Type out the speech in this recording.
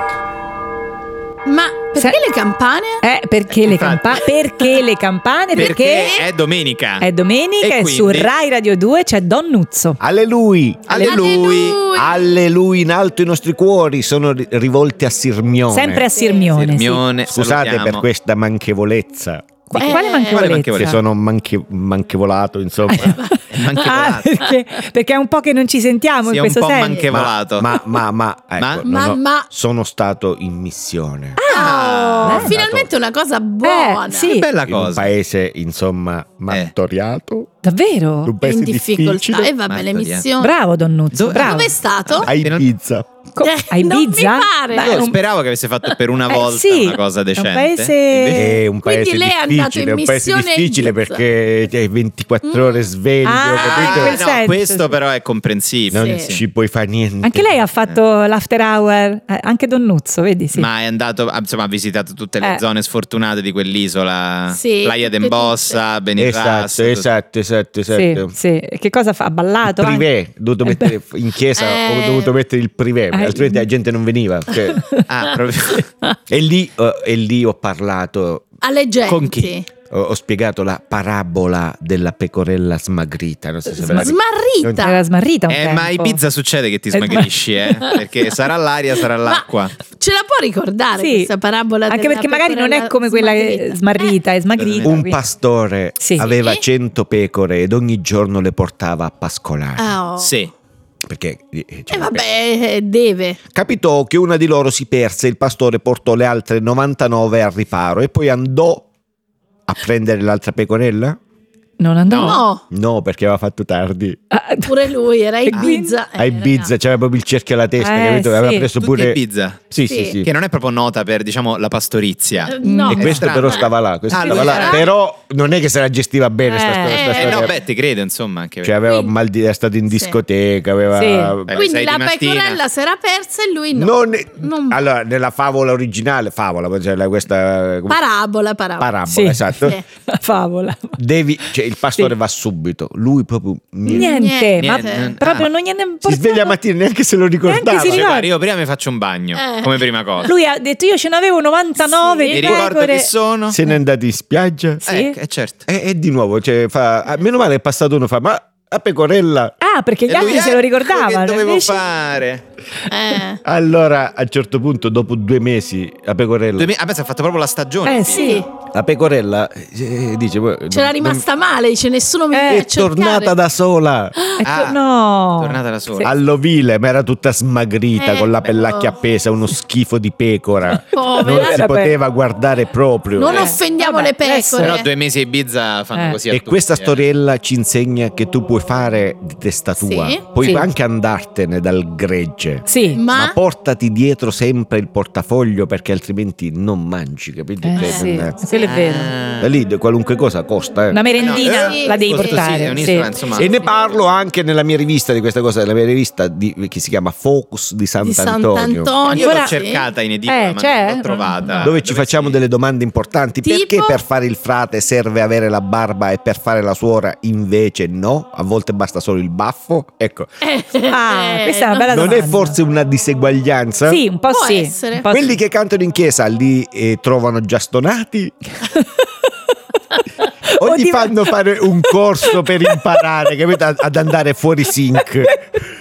Ma perché Eh. Se- le campane? Eh, perché le, Infatti. campa- perché le campane? Perché, Perché è domenica. è domenica e, E su quindi- Rai Radio 2 c'è Don Nuzzo. Allelui. Alleluia. Allelui in alto i nostri cuori sono ri- rivolti a Sirmione. Sempre a Sirmione. Sirmione, Scusate salutiamo. per questa manchevolezza. sì. Qua- Quale Eh, manchevolezza? quale manchevolezza? Che sono manche- manchevolato, insomma. Ah, Manchevolato. perché, perché è un po' che non ci sentiamo Sì, è in un questo po' senso. ma, manchevolato. ma, ma, ma, ecco, Ma? non Ma- ho- ma- sono stato in missione. Ah, Ah, eh. finalmente una cosa buona. Eh, sì. che bella in un cosa. Eh. paese, insomma, martoriato. Davvero? Un È paese Oh, in difficoltà. difficile. E vabbè, le Marco Diaz. missioni. Bravo Don Nuzzo, Dove- bravo. Dove è stato? Hai Eh, non- pizza. Co- Eh, Ecco, a Ibiza? non mi pare. Beh, Io un- speravo che avesse fatto per una Eh, volta sì, una è cosa un decente. paese- Invece- Eh, È un Quindi paese lei è andato difficile, in un paese missione in difficile Ibiza. perché eh, hai 24 ore sveglio, Ah, capito? in quel Eh, no, senso, questo sì. però è comprensibile. Non Sì. ci puoi fare niente. Anche lei ha fatto l'after hour, eh, anche Don Nuzzo, vedi? Sì. Ma è andato, ah, insomma, ha visitato tutte le Eh. zone sfortunate di quell'isola. Sì, Playa tutte, d'Embossa, Benifasso. Esatto, esatto, esatto, sì, certo. esatto. sì. Che cosa fa? Ha ballato? anche? Privé, ho dovuto Eh, mettere in chiesa, Eh. ho dovuto mettere il privé, Eh. altrimenti la gente non veniva. cioè. Ah, proprio. e, lì, eh, e lì ho parlato, Alle genti. Con chi? ho, ho spiegato la parabola della pecorella smagrita. Non so se ve la ricordate. Smarrita. Era smarrita un Eh, ma a tempo. Ibiza succede che ti Eh, ma- smagrisci, eh? Perché sarà l'aria, sarà Ma l'acqua. Ce la può ricordare Sì. questa parabola? Anche della Eh. perché magari non è pecorella come quella che- smarrita, è smagrita. Un quindi- pastore Sì. aveva Sì. 100 pecore ed ogni giorno le portava a pascolare. Ah, oh. Sì. Perché eh, E cioè, vabbè, eh, deve. Capitò che una di loro si perse, il pastore portò le altre 99 al riparo e poi andò a prendere l'altra pecorella? Non andò. No, No, perché aveva fatto tardi. Ah, d- pure lui era E quindi- Ibiza. Eh, a Ibiza c'aveva proprio il cerchio alla testa, Eh, capito? sì. Aveva preso Tutti pure... Ibiza. Sì, Sì. sì, sì. Che non è proprio nota per, diciamo, la pastorizia. Eh, no. E E questo strano. però stava là, questo Ah, stava lui là. era- Però non è che se la gestiva bene sta, Eh, sto- sta eh, Eh, storia. no, beh, ti credo, insomma. Anche Cioè aveva Quindi- mal di- era stato in discoteca, aveva... Eh, Sì. Beh, Quindi sei di la mattina. pecorella si era persa e lui no. Non- Non- Allora, nella favola originale, favola, cioè la- questa... come- Parabola, parabola. parabola, Sì. esatto. Sì. Favola. Devi- cioè, il pastore Sì. va subito, lui proprio... niente. Niente, ma Eh. Niente. proprio Ah. non gliene importa. Si sveglia la mattina, neanche se lo ricordava. Neanche si Cioè, ricorda. guarda, io prima mi faccio un bagno, Eh. come prima cosa. Lui ha detto io ce n'avevo 99 Sì. Mi pecore. ricordo che sono. Se n'è andato in spiaggia. Sì. Eh, eh, certo. E, e di nuovo, cioè, fa, ah, meno male è passato uno fa, ma la pecorella... Ah, perché gli E lui, altri se lo "Ecco ricordavano. Che dovevo invece- fare? Eh. Allora, a un certo punto, dopo due mesi, la pecorella... Duemila- Ah, beh, si è fatto proprio la stagione. Eh quindi. sì. La pecorella eh, dice... "Beh, Ce l'ha non- rimasta male, dice nessuno mi Eh. viene non- a È tornata cercare. da sola Eh. È Ah, tor- Ecco, no. tornata da sola. all'ovile, ma era tutta smagrita Eh, con la però- pellacchia appesa, uno schifo di pecora. non Povera. si Vabbè. poteva guardare proprio. Non Eh. offendiamo Vabbè, le adesso- pecore. Però due mesi a Ibiza fanno Eh. così a E tutti, questa eh. storiella ci insegna che tu puoi fare di testa tua, Sì. puoi Sì. anche andartene dal gregge. Sì. Ma... Ma, portati dietro sempre il portafoglio perché altrimenti non mangi, capito? Eh, Cioè, sì. non è- Quello è Eh. vero. Da lì qualunque cosa costa. eh. Una merendina Eh, la devi questo sì, portare. è un sì. Instagram, insomma. E ne parlo anche nella mia rivista di questa cosa, la mia rivista di- che si chiama Focus di di Sant'Antonio. Sant'Antonio. Io Ancora- l'ho cercata in edicola, Eh, ma c'è? non l'ho trovata. Dove ci facciamo Ah, sì? delle domande importanti. Tipo? Perché per fare il frate serve avere la barba e per fare la suora invece no? A volte basta solo il baffo? Ecco, Ah, Eh, questa è una non- bella non domanda. è forse una diseguaglianza? Sì, un po' Può sì. essere. un po' Quelli sì. che cantano in chiesa lì eh, trovano già stonati? o gli Oddio. fanno fare un corso per imparare, capito? Ad- Ad andare fuori sync.